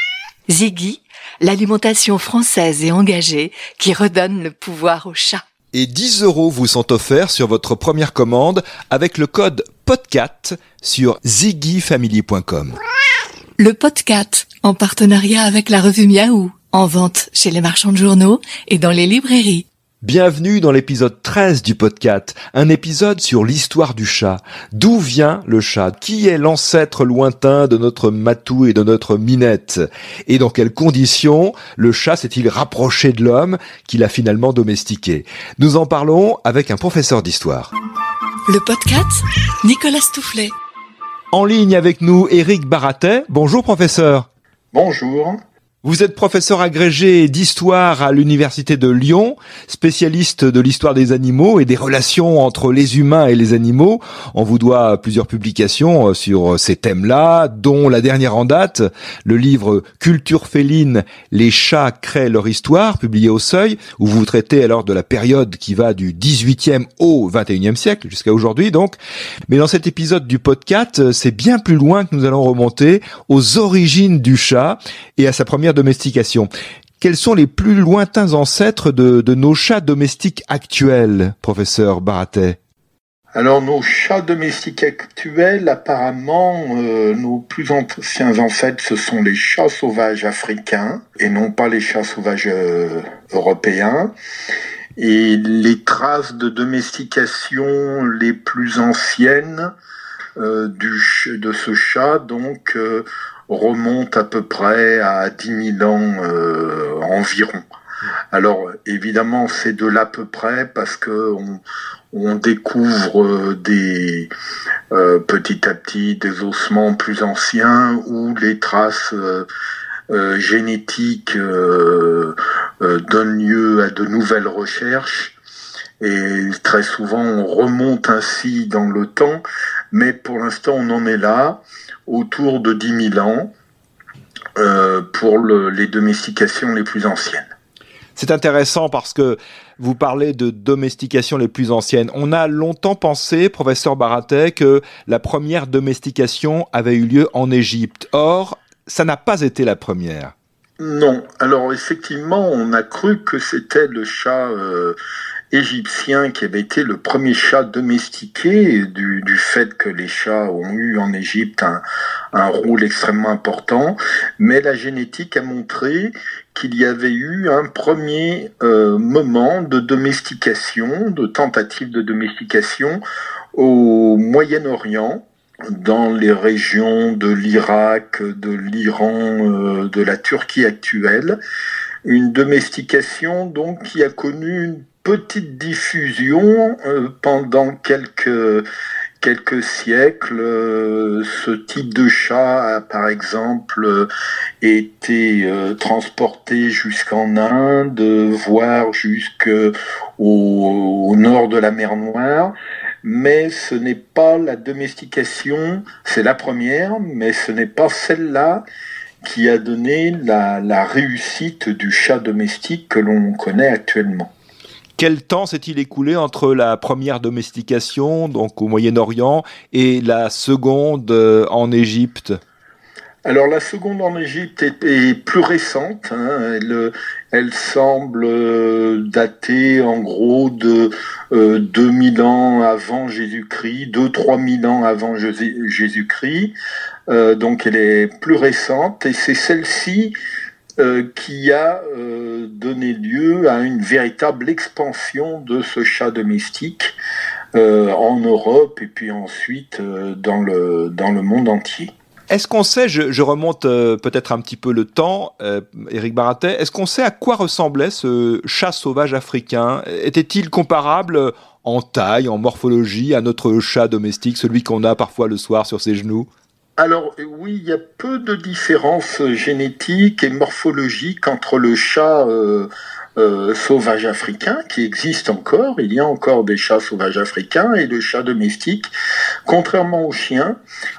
Ziggy, l'alimentation française et engagée qui redonne le pouvoir au chat. Et 10 euros vous sont offerts sur votre première commande avec le code PODCAT sur ziggyfamily.com. Le podcast en partenariat avec la revue Miaou, en vente chez les marchands de journaux et dans les librairies. Bienvenue dans l'épisode 13 du podcast, un épisode sur l'histoire du chat. D'où vient le chat? Qui est l'ancêtre lointain de notre matou et de notre minette? Et dans quelles conditions le chat s'est-il rapproché de l'homme qu'il a finalement domestiqué? Nous en parlons avec un professeur d'histoire. Le podcast, Nicolas Stoufflet. En ligne avec nous, Éric Baratet. Bonjour professeur. Bonjour. Vous êtes professeur agrégé d'histoire à l'université de Lyon, spécialiste de l'histoire des animaux et des relations entre les humains et les animaux. On vous doit plusieurs publications euh, sur ces thèmes-là, dont la dernière en date, le livre Culture féline, les chats créent leur histoire, publié au Seuil, où vous traitez alors de la période qui va du 18e au 21e siècle, jusqu'à aujourd'hui donc. Mais dans cet épisode du podcast, c'est bien plus loin que nous allons remonter aux origines du chat et à sa première domestication. Quels sont les plus lointains ancêtres de, nos chats domestiques actuels, professeur Baratet? Alors nos chats domestiques actuels, apparemment, euh, nos plus anciens ancêtres, ce sont les chats sauvages africains et non pas les chats sauvages euh, européens. Et les traces de domestication les plus anciennes euh, de ce chat, donc, remonte à peu près à 10 000 ans euh, environ. Alors évidemment c'est de là peu près parce que on, découvre euh, des euh, petit à petit des ossements plus anciens ou les traces génétiques donnent lieu à de nouvelles recherches et très souvent on remonte ainsi dans le temps, mais pour l'instant on en est là autour de 10 000 ans euh, pour les domestications les plus anciennes. C'est intéressant parce que vous parlez de domestication les plus anciennes. On a longtemps pensé, professeur Baratet, que la première domestication avait eu lieu en Égypte. Or, ça n'a pas été la première. Non. Alors effectivement, on a cru que c'était le chat euh, égyptien qui avait été le premier chat domestiqué du, fait que les chats ont eu en Égypte un, un, rôle extrêmement important, mais la génétique a montré qu'il y avait eu un premier euh, moment de domestication, de tentative de domestication au Moyen-Orient, dans les régions de l'Irak, de l'Iran, euh, de la Turquie actuelle, une domestication donc qui a connu une petite diffusion euh, pendant quelques siècles. Euh, ce type de chat a par exemple été euh, transporté jusqu'en Inde, voire jusqu'au au nord de la mer Noire. Mais ce n'est pas la domestication, c'est la première, mais ce n'est pas celle-là qui a donné la réussite du chat domestique que l'on connaît actuellement. Quel temps s'est-il écoulé entre la première domestication, donc au Moyen-Orient, et la seconde euh, en Égypte? Alors la seconde en Égypte est, plus récente, hein. elle, semble euh, dater en gros de 2000 euh, ans avant Jésus-Christ, 2-3 000 ans avant Jésus-Christ, donc elle est plus récente et c'est celle-ci euh, qui a euh, donné lieu à une véritable expansion de ce chat domestique euh, en Europe et puis ensuite dans, le, dans le monde entier. Est-ce qu'on sait, je, remonte peut-être un petit peu le temps, Éric Baratet, est-ce qu'on sait à quoi ressemblait ce chat sauvage africain? Était-il comparable en taille, en morphologie à notre chat domestique, celui qu'on a parfois le soir sur ses genoux? Alors oui, il y a peu de différences génétiques et morphologiques entre le chat euh, euh, sauvage africain, qui existe encore, il y a encore des chats sauvages africains, et le chat domestique, contrairement au chien,